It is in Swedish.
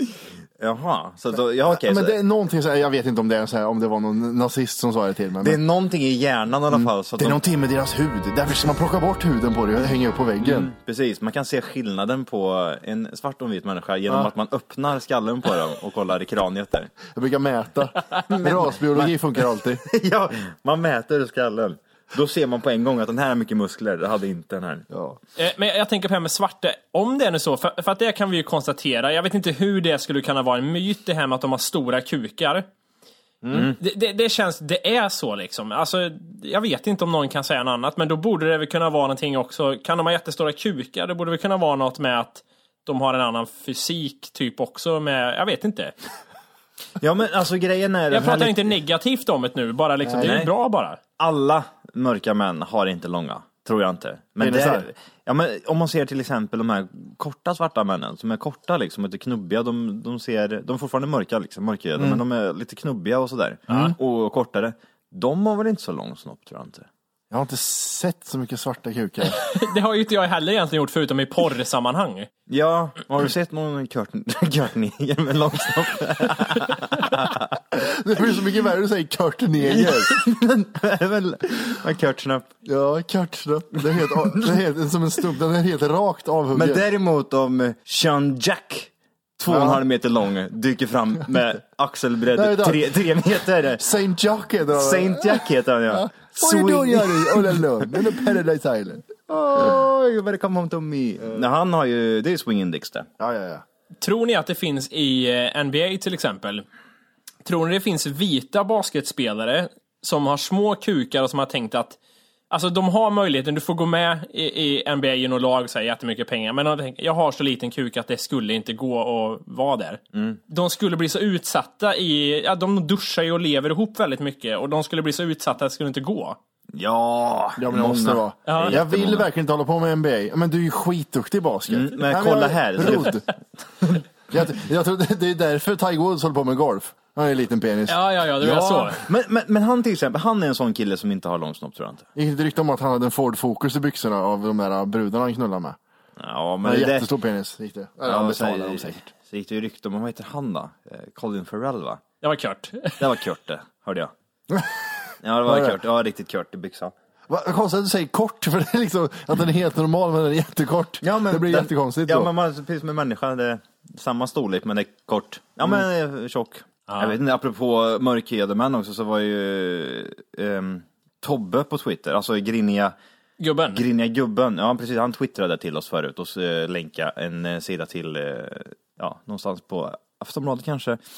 Jaha, så då, ja, okej. Men så- det är någonting, så här, jag vet inte om det, är så här, om det var någon nazist som sa det till mig. det är Men någonting i hjärnan i alla fall. Så att Mm. det är de- någonting med deras hud. Därför ska man plocka bort huden på det och hänga upp på väggen. Precis, man kan se skillnaden på en svart och en vit människa genom att man öppnar skallen på dem och kollar i kraniet där. Jag brukar mäta. Rasbiologi funkar alltid. ja, Mm. man mäter skallen. Då ser man på en gång att den här har mycket muskler, det hade inte den här. Ja. Eh, Men jag tänker på det här med svarta, om det är nu så, för, för att det kan vi ju konstatera, jag vet inte hur det skulle kunna vara en myt det här med att de har stora kukar. Mm. Mm. Det, det, det känns, det är så liksom. Alltså, jag vet inte om någon kan säga något annat, men då borde det väl kunna vara någonting också, kan de ha jättestora kukar, det borde väl kunna vara något med att de har en annan fysik typ också med, jag vet inte. Ja men alltså grejen är, Jag den här pratar li- inte negativt om det nu, bara liksom, det är Nej. ju bra bara. alla mörka män har inte långa, tror jag inte. Men, Är det det så är, här? ja, men om man ser till exempel de här korta svarta männen som är korta liksom, lite knubbiga, de, de, ser, de är fortfarande mörka liksom, mörkhyade, Mm. men de är lite knubbiga och sådär. Mm. Och kortare. De har väl inte så lång snopp tror jag inte. Jag har inte sett så mycket svarta kukar. Det har ju inte jag heller egentligen gjort förutom i porrsammanhang. Ja, har du sett någon Kurt Neger med lång snopp? Det blir så mycket värre att säga Kurt Neger. Med Kurt Snopp. Ja, Kurtsnopp. Det är helt, det är helt som en stump. Den är helt rakt avhuggen. Men däremot om Sean Jack, två och en halv meter lång, dyker fram med Nej, axelbredd då. tre, tre meter. Saint Jack heter han. Saint Jack heter han ja. What are you doing Swing- Harry? All alone. In a paradise island. Oh, you better come home to me. Nej, han har ju, det är swinging dicks det. Ja, ja, ja. Tror ni att det finns i eh, NBA till exempel? Tror ni det finns vita basketspelare som har små kukar och som har tänkt att Alltså de har möjligheten, du får gå med i, i NBA i något lag så här, jättemycket pengar, men de tänker, jag har så liten kuk att det skulle inte gå att vara där. De skulle bli så utsatta i, ja de duschar ju och lever ihop väldigt mycket och de skulle bli så utsatta att det skulle inte gå. Ja, Ja, men det måste det vara. jag vill verkligen inte hålla på med NBA. Men du är ju skitduktig i basket. Mm, men kolla jag- här. Rodd. jag, jag tror det det är därför Tiger Woods håller på med golf. Han har ju en liten penis. Ja, ja, ja, det var så. Ja, men, men, men han till exempel, han är en sån kille som inte har lång snopp tror jag inte. Gick det rykte om att han hade en Ford Focus i byxorna av de där brudarna han knullade med? Ja, Han men hade det- jättestor penis. Gick det. Ja, han men så- betalade dem säkert. Så gick det ju rykte om, vad heter han då? Eh, Colin Farrell va? Det var kört. Det var Kurt det, hörde jag. Ja det var Var det? Kurt, ja riktigt Kurt i byxan. Vad konstigt att du säger kort, för det är liksom att den är helt normal men den är jättekort. det blir jättekonstigt Ja då. men man, precis med människan, det är samma storlek men det är kort. Ja Mm. men eh, tjock. Jag vet inte, apropå mörkhyade män också så var ju ehm, Tobbe på Twitter, alltså griniga, Gubben. griniga gubben, ja precis han twittrade till oss förut och så, eh, länka en eh, sida till, eh, ja någonstans på Aftonbladet kanske. Eh,